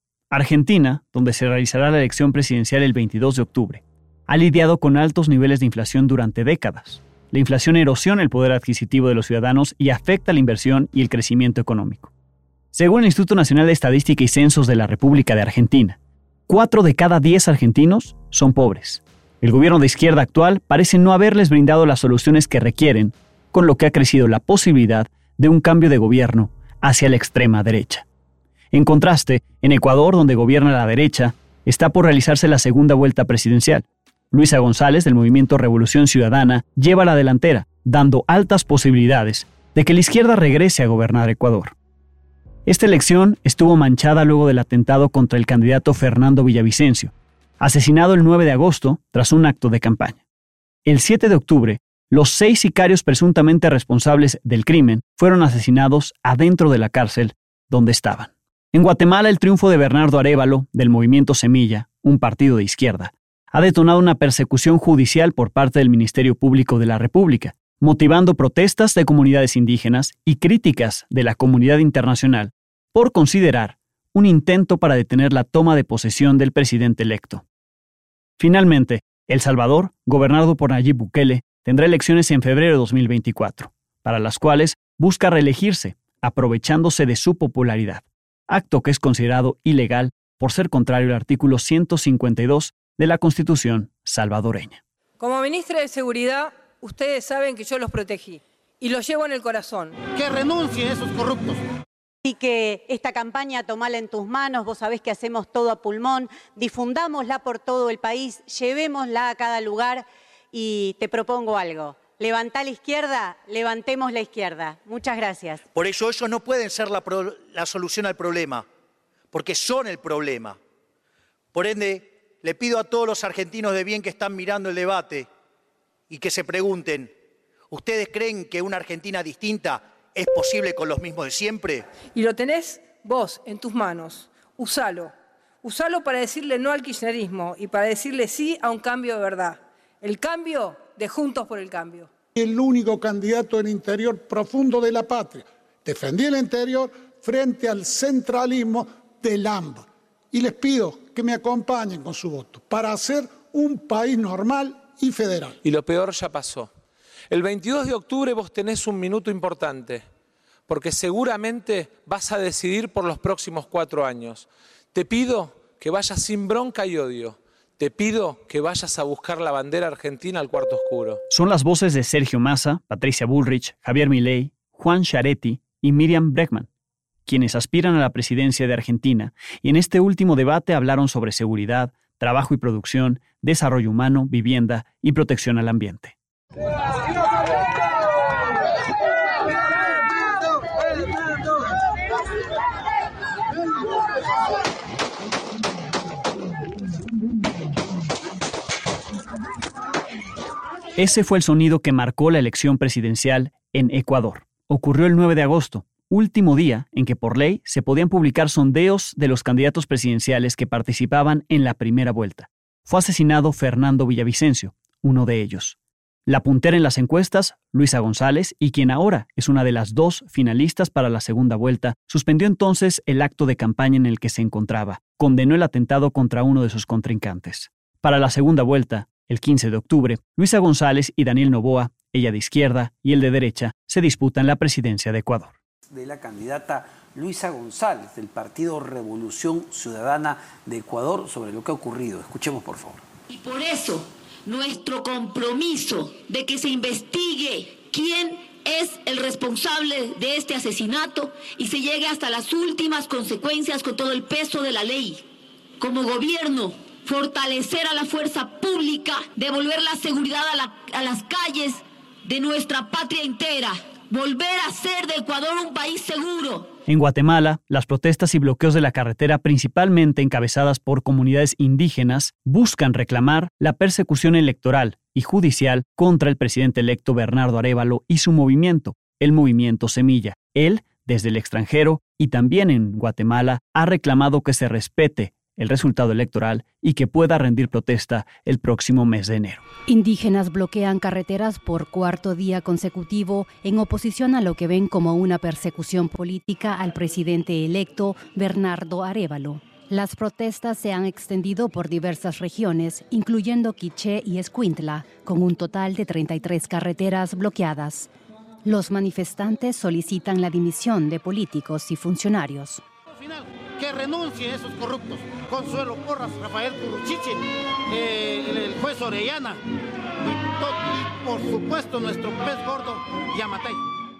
Argentina, donde se realizará la elección presidencial el 22 de octubre, ha lidiado con altos niveles de inflación durante décadas. La inflación erosiona el poder adquisitivo de los ciudadanos y afecta la inversión y el crecimiento económico. Según el Instituto Nacional de Estadística y Censos de la República de Argentina, 4 de cada 10 argentinos son pobres. El gobierno de izquierda actual parece no haberles brindado las soluciones que requieren, con lo que ha crecido la posibilidad de un cambio de gobierno hacia la extrema derecha. En contraste, en Ecuador, donde gobierna la derecha, está por realizarse la segunda vuelta presidencial. Luisa González, del movimiento Revolución Ciudadana, lleva la delantera, dando altas posibilidades de que la izquierda regrese a gobernar Ecuador. Esta elección estuvo manchada luego del atentado contra el candidato Fernando Villavicencio, asesinado el 9 de agosto tras un acto de campaña. El 7 de octubre, los seis sicarios presuntamente responsables del crimen fueron asesinados adentro de la cárcel donde estaban. En Guatemala, el triunfo de Bernardo Arevalo, del movimiento Semilla, un partido de izquierda, ha detonado una persecución judicial por parte del Ministerio Público de la República, motivando protestas de comunidades indígenas y críticas de la comunidad internacional por considerar un intento para detener la toma de posesión del presidente electo. Finalmente, El Salvador, gobernado por Nayib Bukele, tendrá elecciones en febrero de 2024, para las cuales busca reelegirse, aprovechándose de su popularidad, acto que es considerado ilegal por ser contrario al artículo 152 de la Constitución salvadoreña. Como ministra de Seguridad, ustedes saben que yo los protegí y los llevo en el corazón. Que renuncien esos corruptos. Y que esta campaña tomala en tus manos, vos sabés que hacemos todo a pulmón, difundámosla por todo el país, llevémosla a cada lugar y te propongo algo. Levantá la izquierda, levantemos la izquierda. Muchas gracias. Por ello ellos no pueden ser la, la solución al problema, porque son el problema. Por ende, le pido a todos los argentinos de bien que están mirando el debate y que se pregunten, ¿ustedes creen que una Argentina distinta es posible con los mismos de siempre? Y lo tenés vos en tus manos. Usalo. Usalo para decirle no al kirchnerismo y para decirle sí a un cambio de verdad. El cambio de Juntos por el Cambio. El único candidato en interior profundo de la patria. Defendí el interior frente al centralismo del AMBA. Y les pido que me acompañen con su voto para hacer un país normal y federal. Y lo peor ya pasó. El 22 de octubre vos tenés un minuto importante, porque seguramente vas a decidir por los próximos cuatro años. Te pido que vayas sin bronca y odio te pido que vayas a buscar la bandera argentina al cuarto oscuro. Son las voces de Sergio Massa, Patricia Bullrich, Javier Milei, Juan Charetti y Miriam Breckman, quienes aspiran a la presidencia de Argentina y en este último debate hablaron sobre seguridad, trabajo y producción, desarrollo humano, vivienda y protección al ambiente. Ese fue el sonido que marcó la elección presidencial en Ecuador. Ocurrió el 9 de agosto, último día en que por ley se podían publicar sondeos de los candidatos presidenciales que participaban en la primera vuelta. Fue asesinado Fernando Villavicencio, uno de ellos. La puntera en las encuestas, Luisa González, y quien ahora es una de las dos finalistas para la segunda vuelta, suspendió entonces el acto de campaña en el que se encontraba, condenó el atentado contra uno de sus contrincantes. Para la segunda vuelta, el 15 de octubre, Luisa González y Daniel Novoa, ella de izquierda y el de derecha, se disputan la presidencia de Ecuador. De la candidata Luisa González del Partido Revolución Ciudadana de Ecuador sobre lo que ha ocurrido. Escuchemos, por favor. Y por eso, nuestro compromiso de que se investigue quién es el responsable de este asesinato y se llegue hasta las últimas consecuencias con todo el peso de la ley. Como gobierno, fortalecer a la fuerza pública, devolver la seguridad a, las calles de nuestra patria entera, volver a ser de Ecuador un país seguro. En Guatemala, las protestas y bloqueos de la carretera, principalmente encabezadas por comunidades indígenas, buscan reclamar la persecución electoral y judicial contra el presidente electo Bernardo Arevalo y su movimiento, el movimiento Semilla. Él, desde el extranjero y también en Guatemala, ha reclamado que se respete el resultado electoral y que pueda rendir protesta el próximo mes de enero. Indígenas bloquean carreteras por cuarto día consecutivo en oposición a lo que ven como una persecución política al presidente electo Bernardo Arevalo. Las protestas se han extendido por diversas regiones, incluyendo Quiché y Escuintla, con un total de 33 carreteras bloqueadas. Los manifestantes solicitan la dimisión de políticos y funcionarios. Que renuncien esos corruptos. Consuelo Porras, Rafael Curuchiche, eh, el, juez Orellana y, por supuesto nuestro pez gordo, Yamatay.